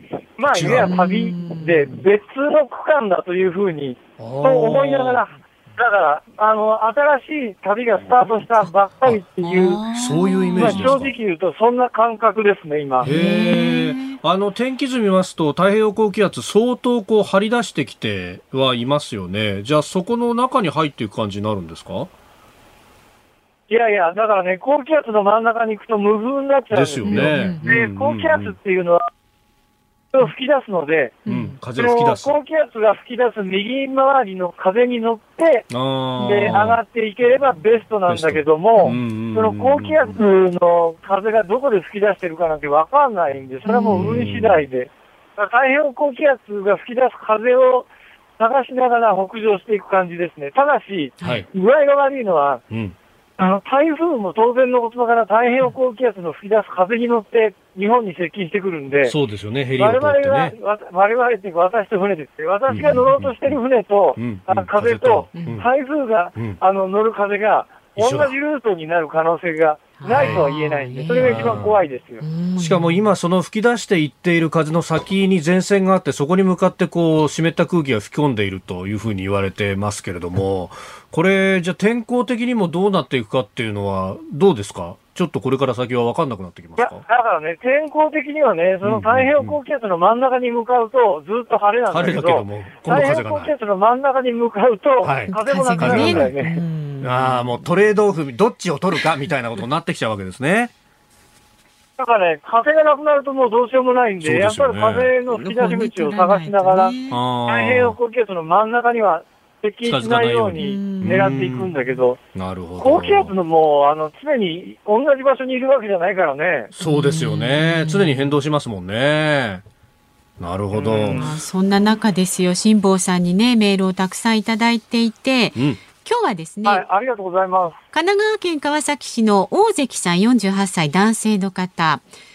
まあ、いわゆる旅で別の区間だというふうに、と思いながら、だから、あの、新しい旅がスタートしたばっかりっていう、そういうイメまーあ、ジですか正直言うと、そんな感覚ですね、今。へえ。あの、天気図見ますと、太平洋高気圧相当こう張り出してきてはいますよね。じゃあそこの中に入っていく感じになるんですかいやいや、だからね、高気圧の真ん中に行くと無風になっちゃうんでですすよよ。ね。で、高気圧っていうのは、吹き出すので、うん、うん、風が吹き出すそ。の高気圧が吹き出す右回りの風に乗って、あで、上がっっていければベストなんだけども、その高気圧の風がどこで吹き出してるかなんてわかんないんで、それはもう運次第で。太平洋高気圧が吹き出す風を流しながら北上していく感じですね。ただし、はい。具合が悪いのは、うん。あの、台風も当然のことながら太平洋高気圧の吹き出す風に乗って日本に接近してくるんで、そうですよね、ヘリを我通々ってがね。、わた我々っていうか私と船ですね。私が乗ろうとしてる船と、うん。あの風と、うん台風が、うんあの、乗る風が、同一じ緒だルートになる可能性がないとは言えないんはで、いそれが一番怖いですよ。しかも今その吹き出していっている風の先に前線があってそこに向かってこう湿った空気が吹き込んでいるというふうに言われてますけれどもこれじゃあ天候的にもどうなっていくかっていうのはどうですかちょっとこれから先は分かんなくなってきまいすや、だかからね、天候的にはね、その太平洋高気圧の真ん中に向かうと、ずっと晴れなんだ晴けれど、だけども今太度平風洋が高な気い圧の真ん中に向かうと、はい風もなくな風るがんだよねね。ああもうトレードオフどっちを取るかみたいなことになってきちゃうわけですねだからね、風がなくなるともうどうしようもないんで、そうやでっすぱよりね風の吹き出し口を探しながら、うんあ太あ平洋高気圧の真ん中には接近しないように狙っていくんだけど、なるほど高気圧のもう、あの、常に同じ場所にいるわけじゃないからね。そうですよね常に変動しますもんねなるほどうんまあそんな中ですよ辛坊さんにねメールをたくさんいただいていてうん今日はですね、はい、ありがとうございます。神奈川県川崎市の大関さん48歳男性の方。